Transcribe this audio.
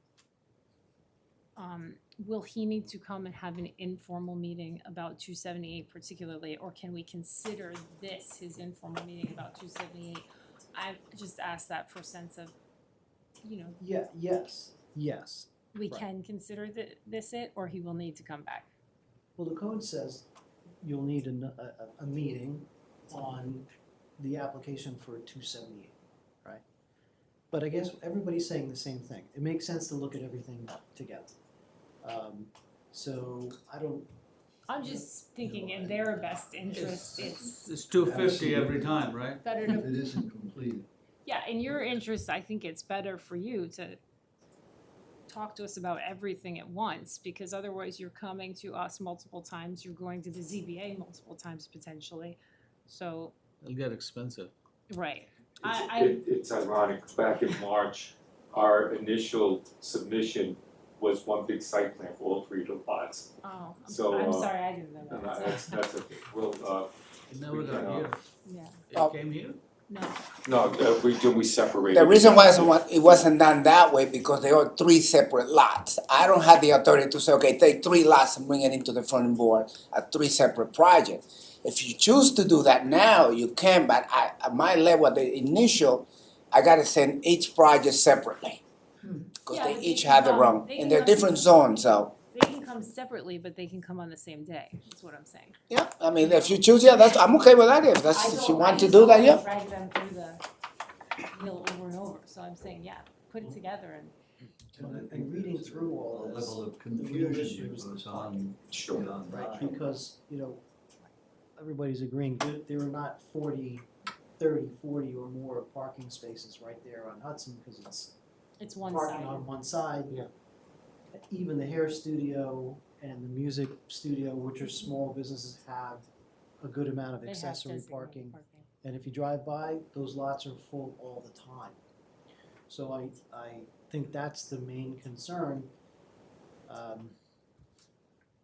um, will he need to come and have an informal meeting about two seventy-eight particularly, or can we consider this his informal meeting about two seventy-eight? I just asked that for sense of, you know, Yeah, yes, yes. we Right. can consider thi- this it, or he will need to come back. Well, the code says you'll need an- a, a, a meeting on the application for two seventy-eight, right? But I guess everybody's saying the same thing. It makes sense to look at everything together. Um, so I don't, I'm just thinking in their best interest, it's It's two fifty every time, right? better If to it isn't completed, Yeah, in your interest, I think it's better for you to talk to us about everything at once, because otherwise you're coming to us multiple times, you're going to the ZBA multiple times potentially. So, It'll get expensive. right, It's, I- I- it, it's ironic, back in March, our initial submission was one big site plan for all three of the lots. oh, I'm- So, I'm uh, sorry, I didn't know And I- that, that's, that's a, well, uh, It never got here. yeah, Uh, It came here? no, no, uh, we, do we separated. The reason why it's wa- it wasn't done that way, because they are three separate lots. I don't have the authority to say, okay, take three lots and bring it into the funding board, a three separate project. If you choose to do that now, you can, but I, at my level, the initial, I gotta send each project separately. Cause Yeah, they but they each can have their come- own, they can and they're come- different zones, so, they can come separately, but they can come on the same day, is what I'm saying. yeah, I mean, if you choose, yeah, that's, I'm okay with that, if I that's, if you don't- I want to just do don't that, wanna yeah. Drag them through the mill over and over, so I'm saying, yeah, put it together and and and reading through a all this, level of real issue confusion is that the goes on Sure, beyond right, that. because, you know, everybody's agreeing, there, there are not 40, 30, 40 or more parking spaces right there on Hudson, cause it's it's one sided. parking on one side. Yeah. Even the hair studio and the music studio, which are small businesses, have a good amount of They have accessory designated parking. And if you drive by, those lots are full all the time. So I, I think that's the main concern. Um,